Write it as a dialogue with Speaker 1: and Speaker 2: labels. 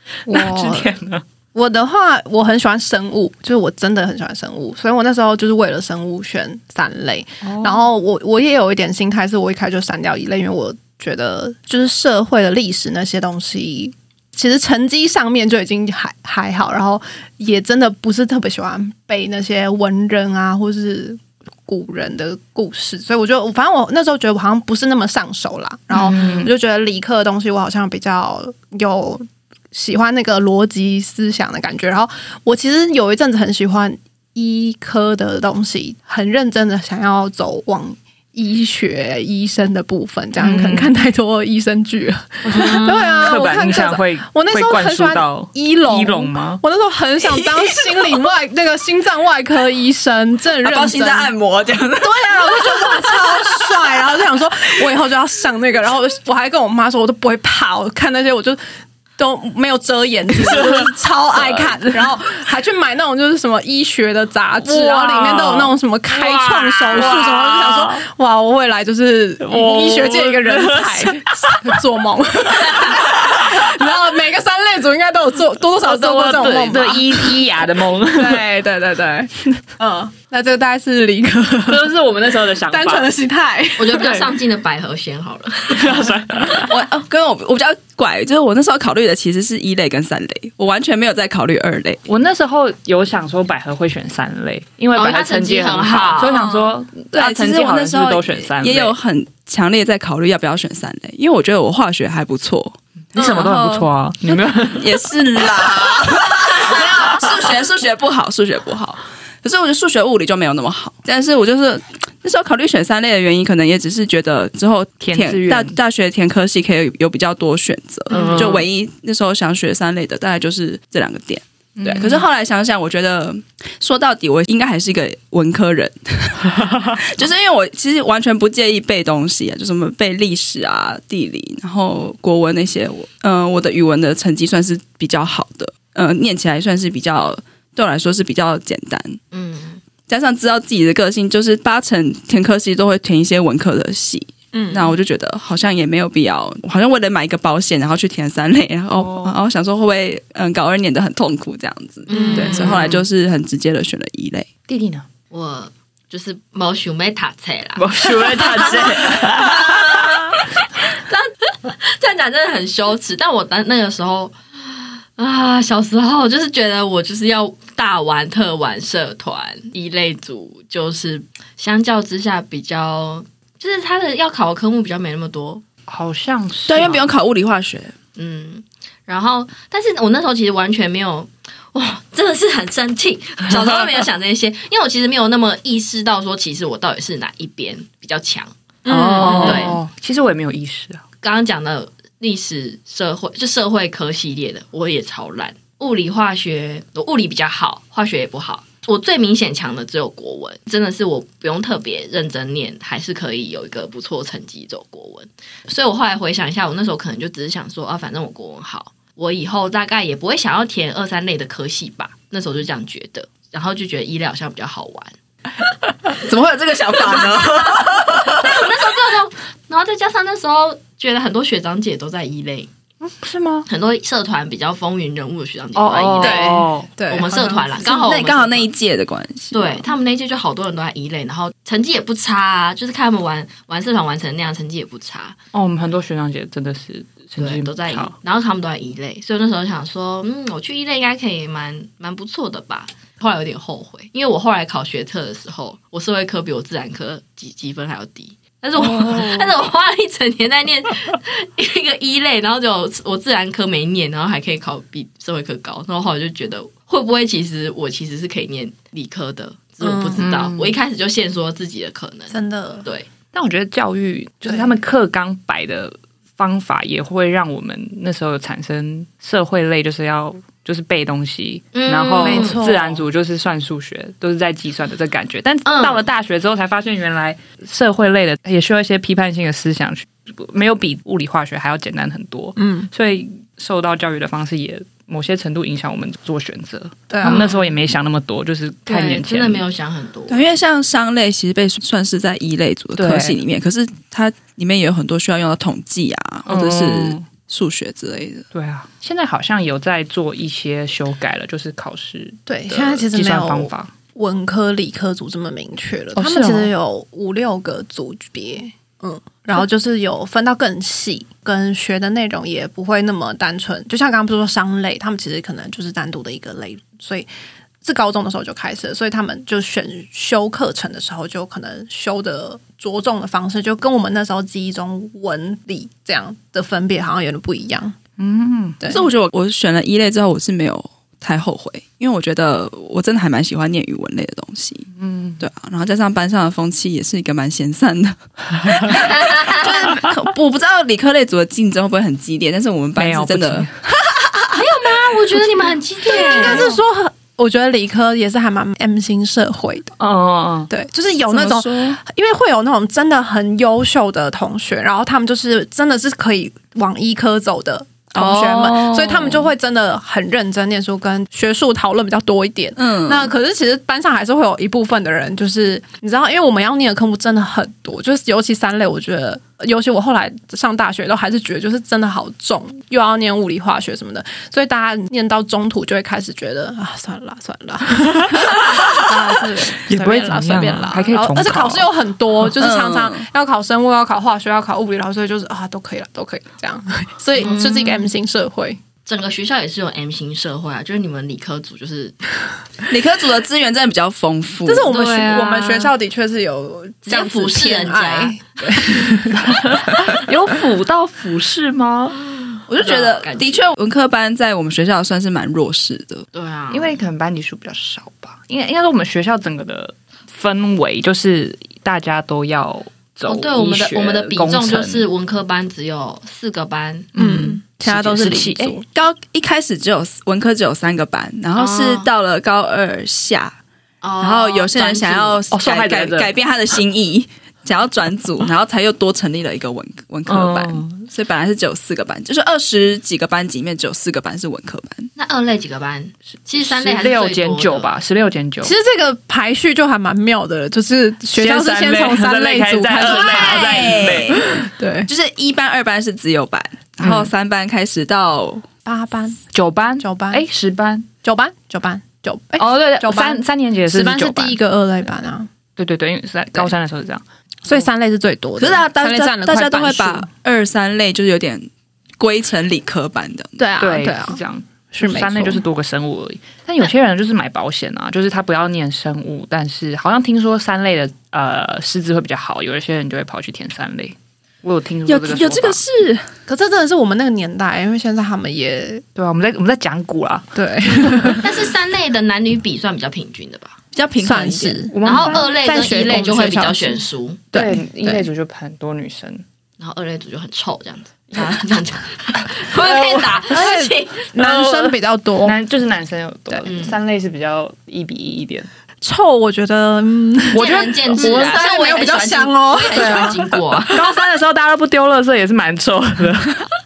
Speaker 1: 之
Speaker 2: 我
Speaker 1: 前呢，
Speaker 2: 我的话，我很喜欢生物，就是我真的很喜欢生物，所以我那时候就是为了生物选三类。
Speaker 3: 哦
Speaker 2: 然后我我也有一点心态，是我一开始就删掉一类，因为我觉得就是社会的历史那些东西。其实成绩上面就已经还还好，然后也真的不是特别喜欢背那些文人啊，或是古人的故事，所以我就反正我那时候觉得我好像不是那么上手啦，然后
Speaker 1: 嗯
Speaker 2: 我就觉得理科的东西我好像比较有喜欢那个逻辑思想的感觉，然后我其实有一阵子很喜欢医科的东西，很认真的想要走往。医学医生的部分，这样、可能看太多医生剧了。 对啊，
Speaker 1: 嗯刻
Speaker 2: 我
Speaker 1: 板
Speaker 2: 看
Speaker 1: 印
Speaker 2: 课
Speaker 1: 象
Speaker 2: 本
Speaker 1: 会
Speaker 2: 我那时候
Speaker 1: 会灌
Speaker 2: 很喜
Speaker 1: 输
Speaker 2: 欢
Speaker 1: 到
Speaker 2: 医龙，
Speaker 1: 医龙吗？
Speaker 2: 我那时候很想当心理 外那个心脏外科医生，真的认
Speaker 3: 帮
Speaker 2: 真。
Speaker 3: 心脏按摩这样 子，
Speaker 2: 对啊，我就觉得我超帅，然后就想说，我以后就要上那个。然后我我还跟我妈说，我都不会怕，我看那些我就。都没有遮掩，其实我就是超爱看，然后还去买那种就是什么医学的杂志，
Speaker 1: 哇
Speaker 2: 然后里面都有那种什么开创手术什么，我就想说，哇，我未来就是医学界一个人才， 做梦。 然后每个三类组应哦该都有做多多少少做过这种梦吧
Speaker 1: 哦对医医牙的梦，
Speaker 2: 对对对对，嗯，那这个大概是理科
Speaker 1: 这就是我们那时候的想法。
Speaker 2: 单纯的心态。
Speaker 4: 我觉得比较上进的百合先好了。
Speaker 3: 我哦，跟我我比较拐，就是我那时候考虑的其实是一类跟三类，我完全没有在考虑二类。
Speaker 1: 我那时候有想说百合会选三类，因为
Speaker 4: 哦
Speaker 1: 百
Speaker 4: 因为她
Speaker 1: 合
Speaker 4: 成绩
Speaker 1: 绩
Speaker 4: 很好
Speaker 1: 好，所以我想说，她
Speaker 3: 对，
Speaker 1: 成
Speaker 3: 其实
Speaker 1: 绩
Speaker 3: 我
Speaker 1: 好的
Speaker 3: 那
Speaker 1: 人是
Speaker 3: 时
Speaker 1: 不
Speaker 3: 候
Speaker 1: 是都选三类？
Speaker 3: 也有很强烈在考虑要不要选三类，因为我觉得我化学还不错，
Speaker 1: 你什么都很不错啊，你没有？
Speaker 3: 也是啦。没有数学，数学不好，数学不好。可是我觉得数学、物理就没有那么好，但是我就是那时候考虑选三类的原因，可能也只是觉得之后
Speaker 1: 填
Speaker 3: 填
Speaker 1: 志愿
Speaker 3: 大大学填科系可以有比较多选择，就唯一那时候想学三类的大概就是这两个点。对，可是后来想想，我觉得说到底，我应该还是一个文科人，就是因为我其实完全不介意背东西啊，就什么背历史啊、地理，然后国文那些，我嗯、我的语文的成绩算是比较好的，嗯、念起来算是比较对我来说是比较简单，
Speaker 4: 嗯，
Speaker 3: 加上知道自己的个性，就是八成填科系都会填一些文科的系。嗯，那我就觉得好像也没有必要，好像为了买一个保险，然后去填三类，然后、
Speaker 4: 哦
Speaker 3: 然后想说会不会嗯搞二年的很痛苦这样子，
Speaker 4: 嗯
Speaker 3: 对，所以后来就是很直接的选了一类。
Speaker 1: 弟弟呢？
Speaker 4: 我就是没想要读册啦。
Speaker 1: 我学了大姐，
Speaker 4: 这样讲真的很羞耻，但我当那个时候啊，小时候就是觉得我就是要大玩特玩社团一类组，就是相较之下比较，就是他的要考的科目比较没那么多，
Speaker 1: 好像是哦
Speaker 3: 对，因为不用考物理化学，
Speaker 4: 嗯，然后但是我那时候其实完全没有，哇，真的是很生气。小时候没有想这些，因为我其实没有那么意识到说，其实我到底是哪一边比较强。
Speaker 1: 哦，嗯对，其实我也没有意识啊。
Speaker 4: 刚刚讲的历史、社会就社会科系列的，我也超烂。物理、化学，我物理比较好，化学也不好。我最明显强的只有国文，真的是我不用特别认真念，还是可以有一个不错成绩走国文。所以我后来回想一下，我那时候可能就只是想说啊，反正我国文好，我以后大概也不会想要填二三类的科系吧。那时候就这样觉得，然后就觉得医疗好像比较好玩。
Speaker 3: 怎么会有这个想法呢？
Speaker 4: 然后再加上那时候觉得很多学长姐都在一类，
Speaker 1: 是吗？
Speaker 4: 很多社团比较风云人物的学长姐都在一类。
Speaker 1: 哦，
Speaker 2: 对，
Speaker 4: 我们社团啦
Speaker 2: 好，像
Speaker 4: 刚好我
Speaker 3: 那
Speaker 4: 们
Speaker 3: 刚好那
Speaker 4: 社
Speaker 3: 一届的关系，
Speaker 4: 团对他们那一届就好多人都在一类，然后成绩也不差、啊，就是看他们玩玩社团玩成那样，成绩也不差，
Speaker 1: 哦，我们很多学长姐真的是成绩
Speaker 4: 对，都在一
Speaker 1: 好，
Speaker 4: 然后他们都在一类，所以我那时候想说，嗯，我去一类应该可以蛮蛮不错的吧。后来有点后悔，因为我后来考学测的时候，我社会科比我自然科几几分还要低。但是我 但是我花了一整年在念一个一类，然后就我自然科没念，然后还可以考比社会科高，然后后来就觉得会不会其实我其实是可以念理科的，只是我不知道。
Speaker 1: 嗯
Speaker 4: 我一开始就限缩自己的可能，
Speaker 2: 真的
Speaker 4: 对，
Speaker 1: 但我觉得教育就是他们课纲摆的方法，也会让我们那时候有产生社会类，就是要就是背东西，
Speaker 4: 嗯
Speaker 1: 然后
Speaker 2: 没错
Speaker 1: 自然组就是算数学，都是在计算的这感觉。但到了大学之后，才发现原来社会类的也需要一些批判性的思想，去没有比物理化学还要简单很多。
Speaker 2: 嗯，
Speaker 1: 所以受到教育的方式也。某些程度影响我们做选择，
Speaker 2: 对
Speaker 1: 我
Speaker 2: 啊
Speaker 1: 们，那时候也没想那么多，就是看眼
Speaker 4: 对，
Speaker 1: 前。
Speaker 4: 真的没有想很多。
Speaker 3: 对，因为像商类其实被算是在一类组的科系里面，可是它里面也有很多需要用到统计啊，或者是
Speaker 4: 哦
Speaker 1: 嗯
Speaker 3: 数学之类的。
Speaker 1: 对啊，现在好像有在做一些修改了，就是考试
Speaker 2: 对，
Speaker 1: 的
Speaker 2: 现在其实
Speaker 1: 计
Speaker 2: 没
Speaker 1: 算方
Speaker 2: 有
Speaker 1: 法。
Speaker 2: 文科、理科组这么明确了，
Speaker 1: 哦
Speaker 2: 他
Speaker 1: 是
Speaker 2: 们
Speaker 1: 哦
Speaker 2: 其实有五六个组别，嗯，然后就是有分到更细，跟学的内容也不会那么单纯。就像刚刚不是说商类，他们其实可能就是单独的一个类，所以是高中的时候就开始了，所以他们就选修课程的时候，就可能修的着重的方式，就跟我们那时候记忆中文理这样的分别好像有点不一样。嗯，对
Speaker 3: 可是，我觉得我我选了一类之后，我是没有太后悔，因为我觉得我真的还蛮喜欢念语文类的东西。嗯，对啊，然后加上班上的风气也是一个蛮闲散的，就是可我不知道理科类组的竞争会不会很激烈，但是我们班
Speaker 1: 没有
Speaker 3: 是真
Speaker 1: 不
Speaker 3: 的
Speaker 1: 行
Speaker 4: 啊，我觉得你们很激烈，
Speaker 2: 但是说很，我觉得理科也是还蛮 M 型社会的。
Speaker 1: 嗯嗯
Speaker 2: 对，就是有那种
Speaker 3: 哦怎么说
Speaker 2: 因为会有那种真的很优秀的同学，然后他们就是真的是可以往医科走的同学们，
Speaker 3: 哦
Speaker 2: 所以他们就会真的很认真念书，跟学术讨论比较多一点。
Speaker 3: 嗯，
Speaker 2: 那可是其实班上还是会有一部分的人，就是你知道，因为我们要念的科目真的很多，就是尤其三类，我觉得，尤其我后来上大学都还是觉得就是真的好重，又要念物理化学什么的，所以大家念到中途就会开始觉得啊，算了啦算了啦，啊是
Speaker 1: 也不会
Speaker 2: 随便啦
Speaker 1: 怎么样啊
Speaker 2: 随便啦，
Speaker 1: 还可以
Speaker 2: 然后
Speaker 1: 重
Speaker 2: 而且考
Speaker 1: 考
Speaker 2: 试有很多，就是常常
Speaker 3: 嗯
Speaker 2: 要考生物，要考化学，要考物理，然后所以就是啊，都可以了，都可以这样，所以就是一个 M 型社会。
Speaker 4: 整个学校也是有 M 型社会啊，就是你们理科组就是
Speaker 3: 理科组的资源真的比较丰 富。
Speaker 2: 这是我们学、
Speaker 4: 对啊
Speaker 2: 我们学校的确是有这样子
Speaker 4: 直接俯视人
Speaker 2: 偏爱
Speaker 4: 家
Speaker 1: 嗯，有辅到辅试吗？
Speaker 3: 我就觉得
Speaker 4: 感，觉
Speaker 3: 的确，文科班在我们学校算是蛮弱势的。
Speaker 4: 对啊，
Speaker 1: 因为可能班级数比较少吧，应该应该说我们学校整个的氛围就是大家都要走
Speaker 4: 哦，对，我们
Speaker 1: 医
Speaker 4: 的
Speaker 1: 学
Speaker 4: 我们的比
Speaker 1: 工
Speaker 4: 重
Speaker 1: 程
Speaker 4: 就是文科班只有四个班，
Speaker 2: 嗯，其他都是
Speaker 1: 十
Speaker 2: 理
Speaker 1: 几
Speaker 2: 组。
Speaker 1: 哎
Speaker 3: 高一开始只有文科只有三个班，然后是
Speaker 4: 哦
Speaker 3: 到了高二下，
Speaker 4: 哦
Speaker 3: 然后有些人想要
Speaker 1: 转组哦受
Speaker 3: 改、
Speaker 1: 害者
Speaker 3: 改
Speaker 1: 的
Speaker 3: 改变他的心意， 想要转 组，然后才又多成立了一个文文科班。
Speaker 1: 嗯
Speaker 3: 所以本来是只有四个班，就是二十几个班级里面只有四个班是文科班。
Speaker 4: 那二类几个班？其实三类还是
Speaker 1: 十六
Speaker 4: 最多
Speaker 1: 减
Speaker 4: 的
Speaker 1: 九，吧，十六减九
Speaker 2: 其。实这个排序就还蛮妙的，就是学校是先从三类组开始
Speaker 1: 先三类
Speaker 2: 排，
Speaker 1: 然后再哦一类
Speaker 2: 对，
Speaker 3: 就是一班、二班是自由班，然后三班开始到
Speaker 1: 嗯
Speaker 2: 八班、
Speaker 1: 九班
Speaker 2: 九班
Speaker 1: 哎十班
Speaker 2: 九班、九班、九哎，
Speaker 1: 哦对
Speaker 2: 九
Speaker 1: 对，
Speaker 2: 班
Speaker 1: 三三年级也
Speaker 2: 十
Speaker 1: 是
Speaker 2: 班是
Speaker 1: 九
Speaker 2: 第一个二类班啊，
Speaker 1: 对对对，因为是在高三的时候是这样，
Speaker 2: 所以三类是最多
Speaker 3: 可
Speaker 2: 的。
Speaker 3: 是大
Speaker 2: 三类
Speaker 3: 家
Speaker 2: 占了快
Speaker 3: 大家都会
Speaker 2: 半数
Speaker 3: 把二三类就是有点归成理科班的，
Speaker 2: 对啊对
Speaker 1: 是
Speaker 2: 啊
Speaker 1: 这样。
Speaker 2: 是没错
Speaker 1: 三类就是多个生物而已。但有些人就是买保险啊，就是他不要念生物，但是好像听说三类的呃师资会比较好，有一些人就会跑去填三类。我有听说
Speaker 3: 有
Speaker 1: 这个说
Speaker 3: 有这个
Speaker 1: 法
Speaker 3: 事，
Speaker 2: 可这真的是我们那个年代，因为现在他们也
Speaker 1: 对啊，我们在我们在讲古啦，
Speaker 2: 对，
Speaker 4: 但是三类的男女比算比较平均的吧，
Speaker 3: 比较平衡一
Speaker 2: 算
Speaker 3: 点。
Speaker 2: 是
Speaker 1: 我们
Speaker 4: 然后二类
Speaker 2: 在
Speaker 4: 跟
Speaker 2: 学
Speaker 4: 一类就会比
Speaker 2: 我
Speaker 4: 较
Speaker 2: 们学校是
Speaker 4: 悬殊，
Speaker 1: 对一类
Speaker 2: 对
Speaker 1: 组就很多女生，
Speaker 4: 然后二类组就很臭这样子。啊 这样讲，会被打，对不起。
Speaker 2: 男生比较多。
Speaker 1: 男就是男生有多
Speaker 2: 对，
Speaker 4: 嗯
Speaker 1: 三类是比较一比一一点。
Speaker 2: 臭，我觉得，嗯，
Speaker 4: 我觉得见仁见智
Speaker 2: 我
Speaker 4: 啊，
Speaker 2: 三
Speaker 4: 像我
Speaker 2: 没
Speaker 4: 也
Speaker 2: 有
Speaker 4: 很喜
Speaker 2: 比较
Speaker 4: 欢经，
Speaker 2: 香哦
Speaker 4: 我。也很喜欢经过啊，
Speaker 1: 高三的时候大家都不丢垃圾，也是蛮臭的。